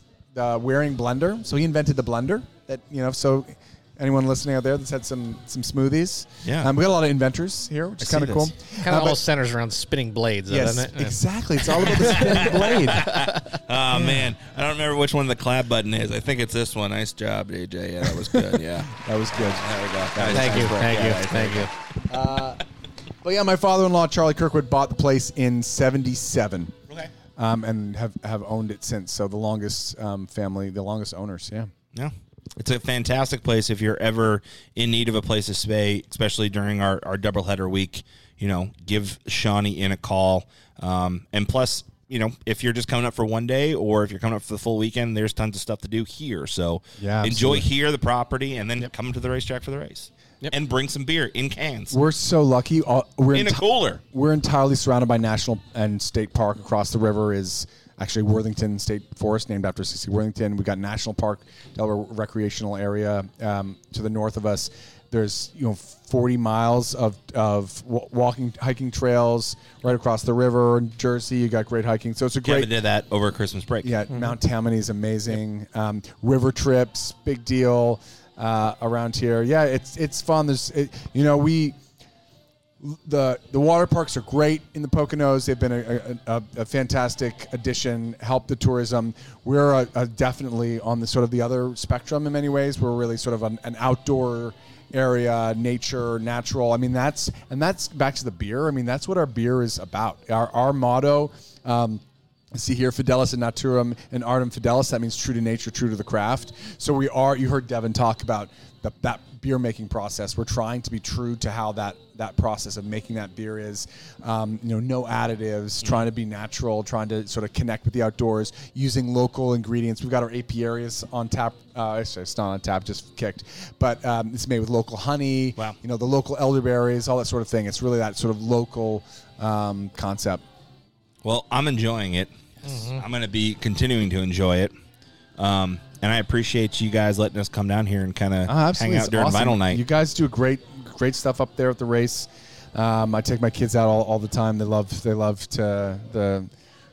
the Waring blender. So he invented the blender that you know. So anyone listening out there that's had some some smoothies. Yeah. Um, we got a lot of inventors here, which is see kind of cool. this. kind of Uh, all but- centers around spinning blades, though, Yes, doesn't it? exactly. It's all about the spinning blade. Oh man, I don't remember which one the clap button is. I think it's this one. Nice job, AJ. Yeah, that was good. Yeah, That was good. there we go. Thank you, thank you, thank you. But yeah, my father-in-law Charlie Kirkwood bought the place in '77, Okay. um, and have have owned it since. So the longest um, family, the longest owners. Yeah. Yeah. It's a fantastic place if you're ever in need of a place to stay, especially during our, our doubleheader week. You know, give Shawnee in a call. Um, and plus, you know, if you're just coming up for one day or if you're coming up for the full weekend, there's tons of stuff to do here. So Yeah, enjoy absolutely. here the property and then come to the racetrack for the race. And bring some beer in cans. We're so lucky. All- We're in a enti- cooler. We're entirely surrounded by national and state park. Across the river is actually Worthington State Forest, named after C.C. Worthington. We got National Park, Delaware Recreational Area um, to the north of us. There's you know 40 miles of of wa- walking hiking trails right across the river in Jersey. You got great hiking, so it's a Kevin great did that over Christmas break. yeah, Mount Tammany is amazing. Um, river trips, big deal uh, around here. Yeah, it's it's fun. There's, it, you know, we the the water parks are great in the Poconos. They've been a, a, a, a fantastic addition, help the tourism. We're uh uh definitely on the sort of the other spectrum in many ways. We're really sort of an, an outdoor area, nature, natural. I mean, that's and that's back to the beer. I mean, that's what our beer is about. Our our motto. Um, See here, Fidelis and Naturum and Artem Fidelis. That means true to nature, true to the craft. So we are. You heard Devin talk about the, that beer making process. We're trying to be true to how that that process of making that beer is. Um, you know, no additives. Trying to be natural. Trying to sort of connect with the outdoors using local ingredients. We've got our apiaries on tap. Uh, sorry, it's not on tap. Just kicked. But um, it's made with local honey. Wow. You know, the local elderberries, all that sort of thing. It's really that sort of local um, concept. Well, I'm enjoying it. I'm going to be continuing to enjoy it. Um, and I appreciate you guys letting us come down here and kind of Oh, hang absolutely. out It's during awesome. Vinyl Night. You guys do great, great stuff up there at the race. Um, I take my kids out all, all the time. They love, they love to the